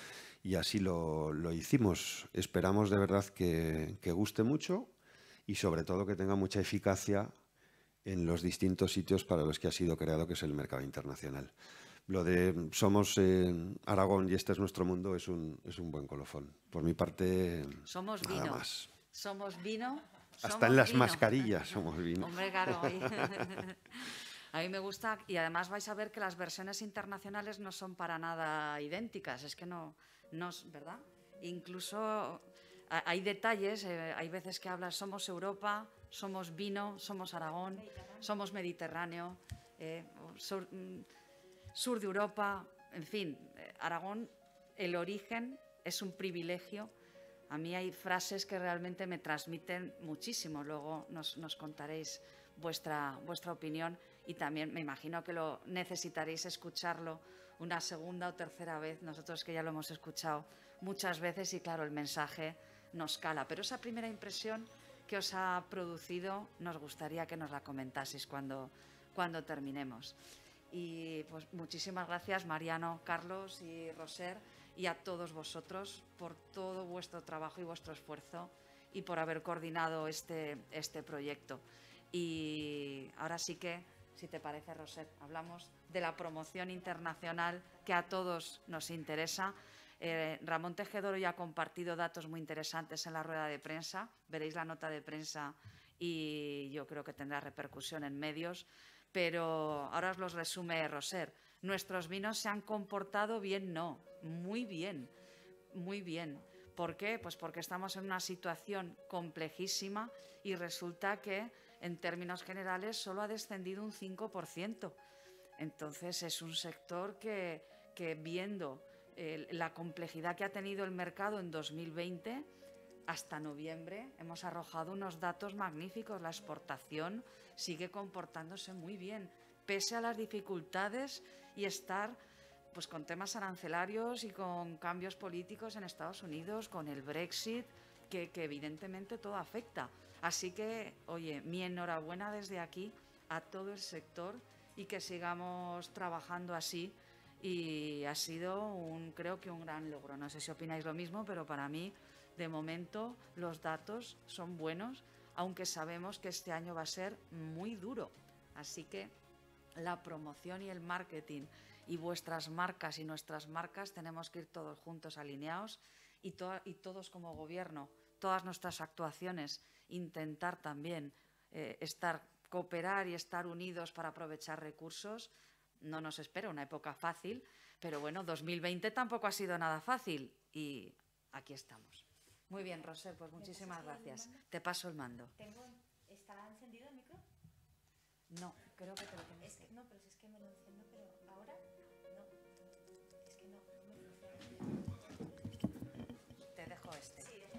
y así lo, lo hicimos. Esperamos de verdad que, que guste mucho y sobre todo que tenga mucha eficacia en los distintos sitios para los que ha sido creado, que es el mercado internacional. Lo de somos eh, Aragón y este es nuestro mundo es un, es un buen colofón. Por mi parte, Somos nada vino. más. Somos vino. Hasta somos en las vino. mascarillas somos vino. Hombre, claro. A mí me gusta y además vais a ver que las versiones internacionales no son para nada idénticas. Es que no, no es- ¿verdad? Incluso ha- hay detalles, eh, hay veces que hablas somos Europa, somos vino, somos Aragón, somos Mediterráneo, eh, sur, mm, sur de Europa, en fin, eh, Aragón, el origen es un privilegio. A mí hay frases que realmente me transmiten muchísimo. Luego nos, contaréis vuestra, vuestra opinión y también me imagino que lo necesitaréis escucharlo una segunda o tercera vez. Nosotros que ya lo hemos escuchado muchas veces y claro, el mensaje nos cala. Pero esa primera impresión que os ha producido nos gustaría que nos la comentaseis cuando, cuando terminemos. Y pues muchísimas gracias Mariano, Carlos y Roser y a todos vosotros por todo vuestro trabajo y vuestro esfuerzo y por haber coordinado este, este proyecto. Y ahora sí que, si te parece, Roser, hablamos de la promoción internacional que a todos nos interesa. Eh, Ramón Tejedoro ya ha compartido datos muy interesantes en la rueda de prensa. Veréis la nota de prensa y yo creo que tendrá repercusión en medios. Pero ahora os los resume Roser. Nuestros vinos se han comportado bien, no, muy bien, muy bien. ¿Por qué? Pues porque estamos en una situación complejísima y resulta que en términos generales solo ha descendido un 5%. Entonces es un sector que, viendo eh, la complejidad que ha tenido el mercado en 2020, hasta noviembre hemos arrojado unos datos magníficos. La exportación sigue comportándose muy bien, pese a las dificultades y estar pues, con temas arancelarios y con cambios políticos en Estados Unidos, con el Brexit, que, evidentemente todo afecta. Así que, oye, mi enhorabuena desde aquí a todo el sector y que sigamos trabajando así. Y ha sido, un, creo que un gran logro. No sé si opináis lo mismo, pero para mí, de momento, los datos son buenos, aunque sabemos que este año va a ser muy duro. Así que la promoción y el marketing y vuestras marcas y nuestras marcas tenemos que ir todos juntos alineados y, to y todos como gobierno, todas nuestras actuaciones, intentar también eh, estar, cooperar y estar unidos para aprovechar recursos. No nos espera una época fácil, pero bueno, 2020 tampoco ha sido nada fácil y aquí estamos. Muy bien, Roser, pues muchísimas gracias. Te paso el mando. Tengo, ¿Está encendido el micro? No, creo que te lo tengo. Es que, no, pero si es que me lo